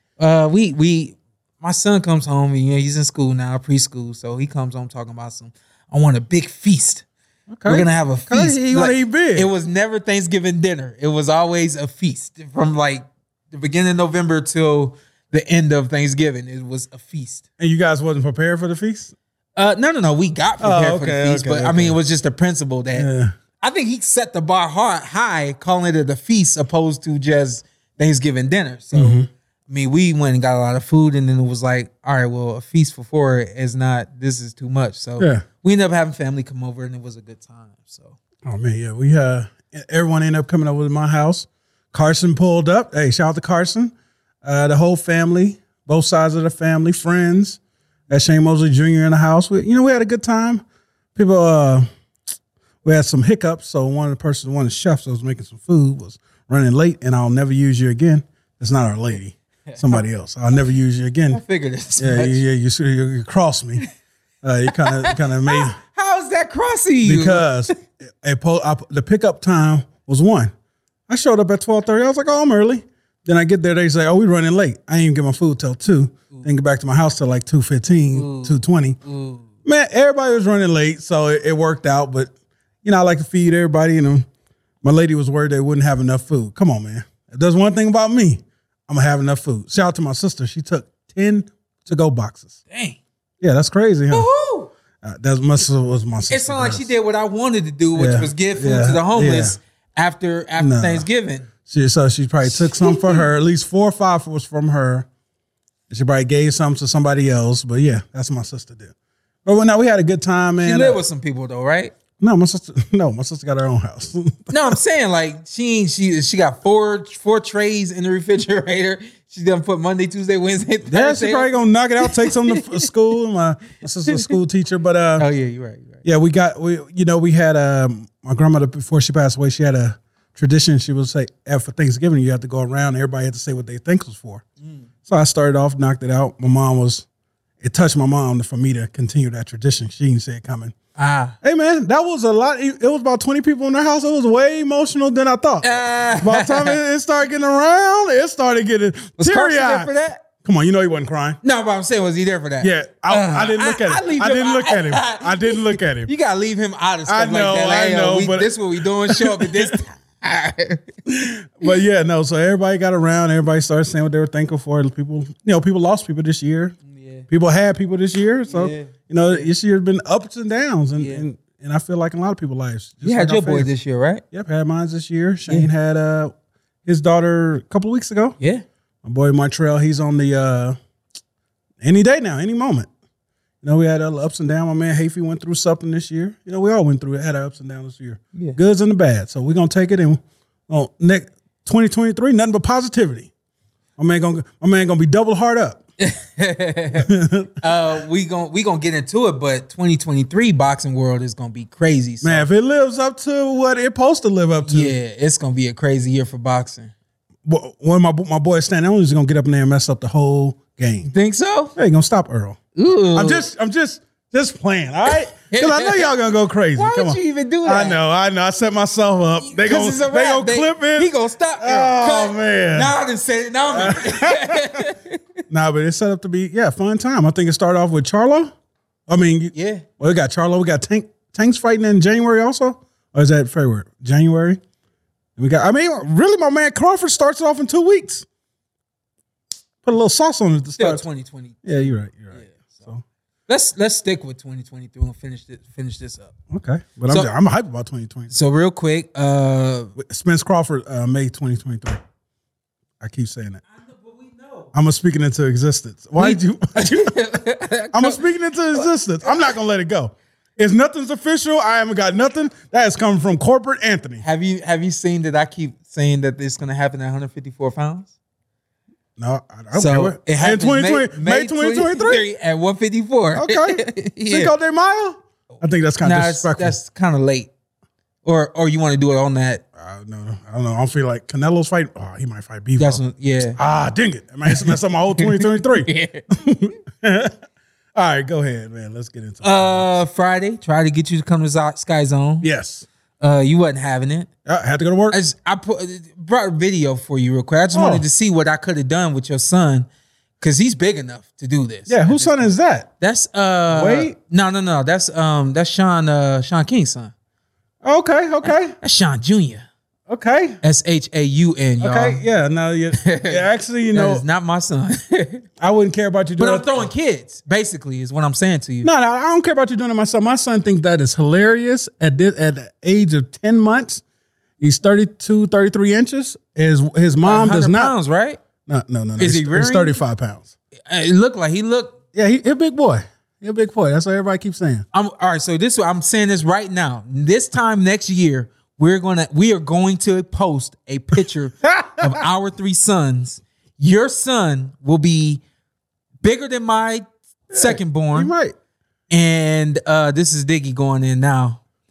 Uh, we we, my son comes home and you know he's in school now, preschool. So he comes home talking about some. I want a big feast. Okay. We're gonna have a Okay, feast. he wanna eat big. It was never Thanksgiving dinner. It was always a feast from like the beginning of November till the end of Thanksgiving. It was a feast. And you guys wasn't prepared for the feast? Uh, no, no, no. We got prepared Oh, for the okay, feast, okay, but I mean, it okay. was just the principle that Yeah. I think he set the bar hard high, calling it a feast opposed to just Thanksgiving dinner. So, Mm-hmm. I mean, we went and got a lot of food, and then it was like, all right, well, a feast for four is not. This is too much. So, Yeah. we ended up having family come over, and it was a good time. So, Oh man, yeah. We uh everyone ended up coming over to my house. Carson pulled up. Hey, shout out to Carson. Uh the whole family, both sides of the family, friends. That Shane Mosley Jr. in the house. We, you know, we had a good time. People uh we had some hiccups. So one of the persons, one of the chefs that was making some food was running late and I'll never use you again. It's not our lady. Somebody else. I'll never use you again. figure this. Yeah, much. yeah, you, you, you, you crossed me. Uh, you kind of kind of made How is that crossing you? because it po- I, the pickup time was one. I showed up at twelve thirty. I was like, "Oh, I'm early." Then I get there, they say, "Oh, we running late." I ain't even get my food till two. Then get back to my house till like 2.15, 2.20. Man, everybody was running late, so it, it worked out. But you know, I like to feed everybody. You know, my lady was worried they wouldn't have enough food. Come on, man. If there's one thing about me, I'm gonna have enough food. Shout out to my sister. She took ten to go boxes. dang. Yeah, that's crazy. Huh? Woo! Uh, that's my sister was my sister. It sounded like bro. she did what I wanted to do, which Yeah, was give food yeah, to the homeless after after Nah. Thanksgiving. She, so she probably took some for her. At least four or five was from her. And She probably gave some to somebody else. But yeah, that's what my sister did. But well, no, we had a good time, man. She lived Uh, with some people though, right? no, my sister. No, my sister got her own house. No, I'm saying like she ain't she she got four four trays in the refrigerator. She done put Monday, Tuesday, Wednesday, Thursday. yeah, she probably gonna knock it out, take some to f- school. My, my sister's a school teacher, but uh, Oh yeah, you're right. You're right. yeah, we got we. You know, we had um, my grandmother before she passed away. She had a tradition, she would say, eh, for Thanksgiving, you have to go around. Everybody had to say what they think was for. Mm. So I started off, knocked it out. My mom was, it touched my mom for me to continue that tradition. She didn't see it coming. Ah. Hey man, that was a lot. It it was about twenty people in the house. It was way emotional than I thought. Ah. By the time it, it started getting around, it started getting Was Carson teary there for that? Come on, you know he wasn't crying. No, but I'm saying, was he there for that? Yeah, I, I didn't look Uh, I- at I him. leave I, him- didn't look I- at him. I- I didn't look at him. You gotta leave him out of stuff I know, like that. Like, I yo, know, we- but- this what we doing. Show up at this time. but yeah, no. So everybody got around. Everybody started saying what they were thankful for. People, you know, people lost people this year. People had people this year. So Yeah. you know, this year's been ups and downs, and Yeah. and, and I feel like in a lot of people's lives. just you had like your our boy fans. this year, right? Yep, had mine this year. Shane had uh his daughter a couple of weeks ago. Yeah. My boy Montreal, he's on the uh any day now, any moment. You know, we had our ups and downs. My man Hafey went through something this year. You know, we all went through it, had our ups and downs this year. Yeah. Goods and the bad. So we're gonna take it and on next 2023, nothing but positivity. My man gonna my man gonna be double hard up. Uh, we gon' we gonna get into it, but 2023 boxing world is gonna be crazy. So, Man, if it lives up to what it supposed to live up to, yeah, it's gonna be a crazy year for boxing. wh- when my bo- my boy Stan Owens is gonna get up in there and mess up the whole game. Think so? They ain't gonna stop Earl. Ooh, I'm just, I'm just, just playing. All right, because I know y'all gonna go crazy. Why Come would on. you even do that? I know, I know. I set myself up. They 'Cause gonna, it's they a gonna wrap. They- clip it. He gonna stop. it. Oh, Cut. man. Now I done said it. Now I'm- nah, but it's set up to be yeah, fun time. I think it started off with Charlo. I mean, you- yeah. Well, we got Charlo. We got Tank. Tank's fighting in January also, or is that February? January. And we got. I mean, really, my man Crawford starts it off in two weeks. Put a little sauce on it to Still start. 2020. Yeah, you're right. You're right. So Let's let's stick with 2023 and finish this finish this up. okay, but So- I'm, I'm hyped about 2020. So real quick, uh, Spence Crawford, uh, May 2023. I keep saying that. I'm a speaking into existence. Why do you? I'm a speaking into existence. I'm not gonna let it go. It's nothing's official. I haven't got nothing. That is coming from corporate Anthony. have you have you seen that I keep saying that it's gonna happen at 154 pounds? No, I don't so care. it in happened 2020, May, 2023. at 154. Okay, Yeah. Cinco de Mayo. I think that's kind of Nah, it's- disrespectful. that's kind of late. Or or you want to do it on that? Uh, no, no, I don't know. I don't feel like Canelo's fight. Oh, he might fight Bevo. That's when- yeah. Ah, dang it. Am I messing up my whole 2023? All right, go ahead, man. Let's get into it. Uh, Friday, try to get you to come to Zo- Sky Zone. yes. Uh, you wasn't having it. I had to go to work. I just I put brought a video for you real quick. I just Oh. wanted to see what I could have done with your son because he's big enough to do this. yeah, whose son is that? That's uh Wait. no no no that's um that's Sean uh Sean King's son. Okay, okay, That's Sean Jr. okay. S H A U N y'all. Okay, yeah, no, you, yeah, actually, you That know, is not my son. I wouldn't care about you doing but I'm throwing kids, basically, is what I'm saying to you. No, no, I don't care about you doing it myself. My son thinks that is hilarious at this, at the age of 10 months. He's 32, 33 inches. His, his mom does 100 not. pounds, right? No, no, no, no. Is he he's, he's rearing? 35 pounds. It looked like he looked Yeah, he, he a big boy. He a big boy. That's what everybody keeps saying. I'm all right. So this I'm saying this right now. This time next year, we're gonna we are going to post a picture of our three sons. Your son will be bigger than my second You born, right. and uh, this is Diggy going in now.